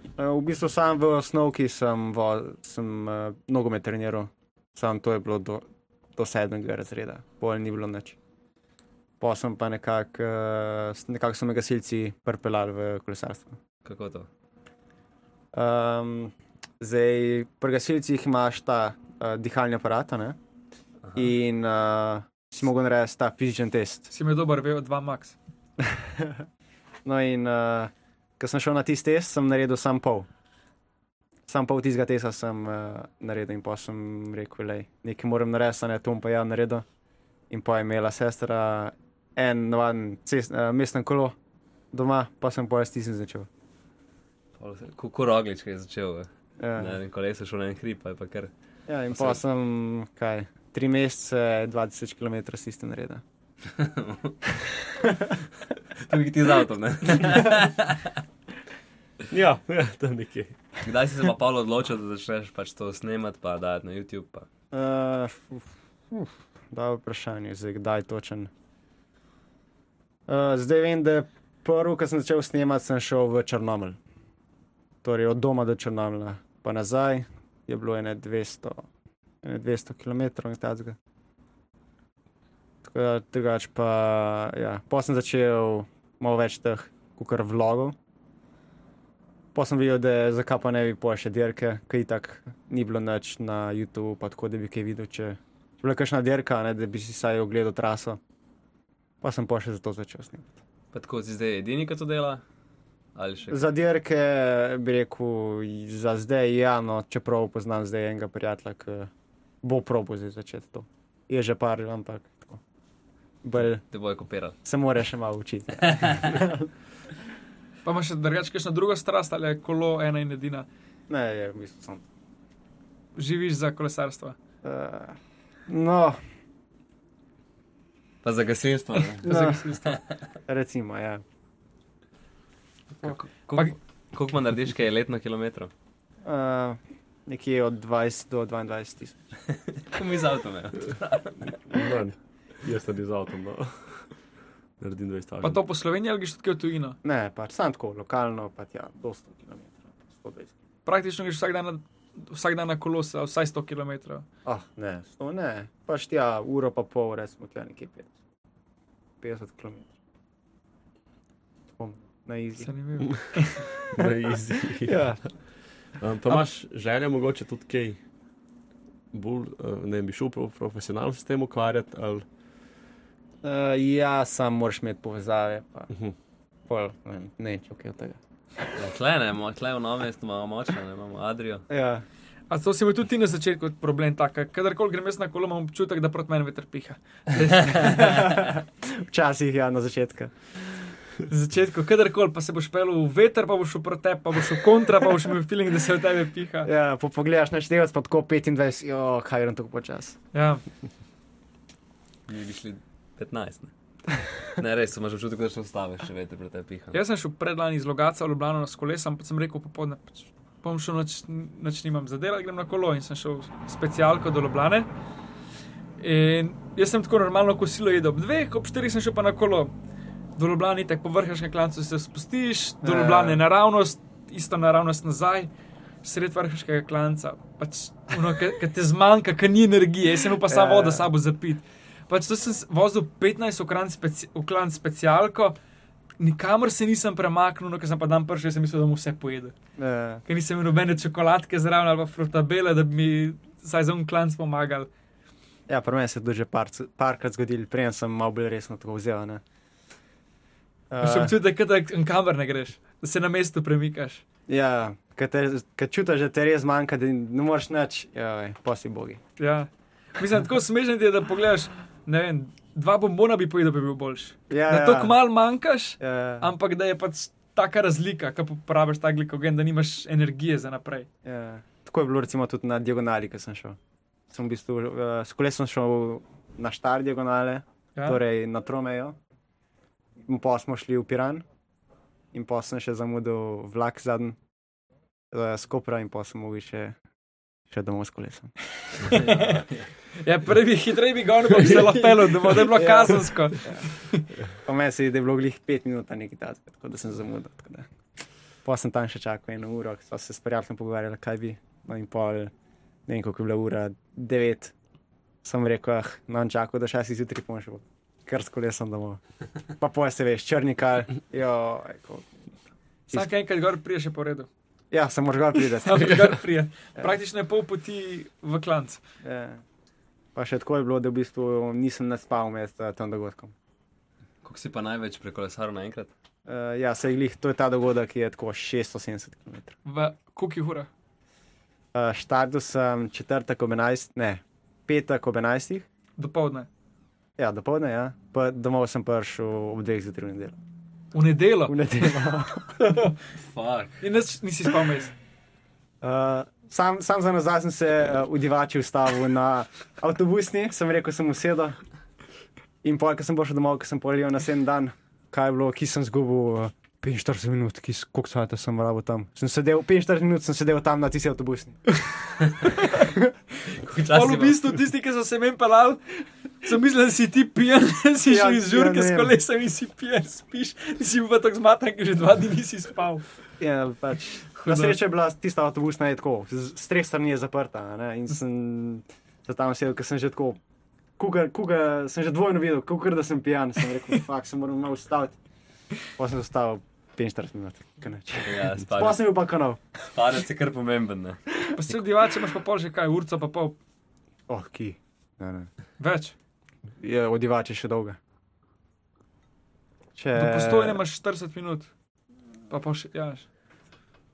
Uh, V bistvu sam v osnovki sem, vo, sem uh, nogomet treniral, sam to je bilo do, do sedmega razreda, pol ni bilo nič. Pa sem pa nekako, uh, nekako so me gasilci pripeljali v kolesarstvo. Kako to? Um, zdaj, pri gasilcih imaš ta uh, dihalni aparat a ne? in uh, si mogel narediti ta fizičen test. Si mi dober, vejo, dva max. No, in uh, ko sem šel na tisti test, sem naredil sam pol. Sam pol tistega testa sem uh, naredil in pa sem rekel, da nekaj moram narediti, a ne to bom pa ja naredil. In pa je imela sestra en navaden cest, uh, mestno kolo doma, pa sem pa jaz tistim začel. Pol se- Kako roglič je začel? Ja. Na Ja, enem kolesu šel na en hrib, pa je pa kar. ja in pa sem kaj. Tri mesece, 20 km s tistim naredil. Tudi ti z avtom, ne? Ja, ja, tam nekje. Kdaj si se pa Pavel odločil, da začneš pač to snemati, pa dajati na YouTube? Pa. Uh, uf, da, vprašanje je, kdaj točen. Uh, zdaj vem, da je prvo, ko sem začel snemati, sem šel v Črnomelj. Torej, od doma do Črnomlja, pa nazaj je bilo ene 200, ene 200 km in tako. Tako da drugače pa, ja, pa sem začel malo več teh, kukar vlogov. Pa sem videl, da je zakaj pa ne bi pojel še dirke, ki tako ni bilo noč na YouTubu, pa tako da bi kaj videl, če je bila kakšna dirka, ne, da bi si saj ogledal traso. Pa sem pa še zato začel snemati. pa tako si zdaj edini, ki to dela? Ali še? Za dirke bi rekel, za zdaj ja, no, čeprav poznam zdaj enega prijatelja, ki bo probo zdaj začeti to. Je že par, ampak tako. Bolj Te bojo kopirali. se mora še malo učiti. Pa imaš še drugače kakšno drugo strast ali je kolo ena in edina. Ne, je v bistvu sem. Živiš za kolesarstvo. Uh, no, Pa za gasilstvo. ne? no, recimo, ja. Kako- Pa- koliko- Koliko manj narediš, kaj je letno kilometrov? Uh, nekje od 20 do 22 tisoč. Kako mi z avtom? ja. No, jaz sem z avtom. No. Naredim 20 Pa to po Sloveniji ali greš tudi kaj v tujino? Ne, pač sam tako lokalno, pa tja, do 100 km. 120. Praktično greš vsak dan na, vsak dan na kolo, sa- vsaj 100 km. Ah, ne, 100 ne, pač tja, uro pa pol, recimo tja nekje 50, 50 km. Tako, Na izi. Zanimivo. na izi. Ja. Um, pa imaš želje, mogoče tudi kaj, bolj, uh, ne bi šel prav profesionalno se s tem ukvarjati. Ali, Uh, ja, sam moraš imeti povezave, pa Mhm. pol, ne vem, ne, če kaj od tega. Ja, Klej ne, mo- klej v novem mestu imamo močno, ne imamo Adrijo. Ja, A to si imel tudi ti na začetku problem taka, kadarkoli grem jaz na kolo, imam občutek, da proti meni veter piha. včasih ja, na začetku. Na začetku, kadarkoli pa se boš pel v veter, pa boš šel proti, tebi, pa boš šel kontra, pa boš imel feeling, da se v tebe piha. Ja, po pogledaš naštevec, pa tako 25, jo, kaj je on tako počas. Ja, Mi bi šli 15. Ne, ne res, imaš občutek, da še ostaneš, če veter pred tebi piha. jaz sem šel predlani iz Logaca v Ljubljano s kolesom, pa sem rekel popodne, pač, bom šel noč, noč nimam za delo, grem na kolo in sem šel specialko do Ljubljane. In jaz sem tako normalno kosilo jedel ob dveh, ob štirih sem šel pa na kolo. Do Ljubljana tako povrhaš na klancu, se spustiš, do Ja. Ljubljana naravnost, isto naravnost nazaj. Sred vrhškega klanca, pač, ono, ki te zmanjka, ki ni energije, jaz sem imel pa samo Ja. vodo s sabo zapit. Pač to sem s- vozil 15 v klan, speci, v klan specialko, nikamor se nisem premaknil, no, ker sem pa dan prišel, jaz sem mislil, da mu vse pojede. Ja, Ker nisem imel nobene čokoladke zraven ali pa frutabele, da bi mi vsaj za un klanc pomagal. ja pri meni se je to že par, parkrat zgodilo, prej sem malo bolj resno to vzel. ne. Eh, Uh. Ja. Še občutek, je, da nikamor ne greš, da se na mestu premikaš. Ja, ki čutiš, da te res manjka, da ne moreš več, posi bogi. Ja. Mislim, tako smešen ti je, da pogledaš, ne vem, dva bombona bi pojedel, bi bil boljši. Ja, Da tako malo manjkaš, Ja, ampak da je pač taka razlika, ko porabiš ta glikogen, da nimaš energije za naprej. ja. Tako je bilo recimo tudi na diagonali, ko sem šel. Sem v bistvu, uh, s kolesom šel na štar diagonale, Ja? ja. torej na Tromejo. In pa smo šli v Piran, in pa sem še zamudil vlak zadnji, uh, skopra in pa sem mogel še, še domov s kolesom. Ja, prvi hitrej bi gonil, pa bi se lapelo, da bo da je Ja. bilo kazensko. Po meni se je da je bilo glih pet minut na neki dan, tako da sem zamudil. tako da. Pol sem tam še čakal eno uro, ko sva se s prijateljem pogovarjala, kaj bi. No in pol, ne vem koliko je bila ura, devet. Sem rekel, ah, no, čakal do šestih zjutraj bom šel, ker s kolesom domov. Pa poje se veš, črnikal, jo. Eko. Vsak enkrat gor prije še po redu. Ja, sem moral gor priti. Ampak gor prije. Praktično je pol poti v klanc. Ja. Pa še tako je bilo, da v bistvu nisem naspal med eh, tem dogodkom. Kako si pa največ prekolesaril naenkrat? Uh, ja, se je glih, to je ta dogodek, ki je tako 670 km. V kuki hura. Uh, Štartil sem četrtek ob 11, ne, petek ob 11, Dopoldne. ja, dopoledne, ja. pa domov sem prišel ob 2 zjutraj v nedeljo. V nedeljo. V nedeljo. Fak. In nič nisi spomnil. Uh, sam, sam za nazaj sem se uh, udivačil, stavil na avtobusni, sem rekel, sem usedel. In pol, ko sem prišel domov, ko sem polil na sedem dan, kaj je bilo, ki sem zgubil. Uh, 45 minut, ki s- koliko sata sem rabo tam. Sem sedel, 45 minut sem sedel tam na tisti avtobusni. Pa v bistvu tisti, ki so se meni pelali, so mislili, da si ti pijan, da si Ja, šel iz žurke ja, s ne. kolesom in si pijan, spiš. Ti si bil pa tako zmatan, ker že dva dni nisi spal. Ja, pač, na Hudo. srečo je bila tista avtobusna je tako, z s treh strani je zaprta. a Ne? In sem se tam sedel, ker sem že tako, kuka, kuka, sem že dvojno videl, kuka, da sem pijan. Sem rekel, fakt, se moram malo ustaviti. Pa sem ustavil 45 minut, kaj neč. Ja, Pa sem bil pa kanal. spadec je kar pomemben. Ne? Pa se odivače imaš pa pol že kaj, urco pa pol Oh, ki. Ne, ne. več. Je odivač je še dolga. Če Do postojne imaš 40 minut. Pa, pa, še, ja.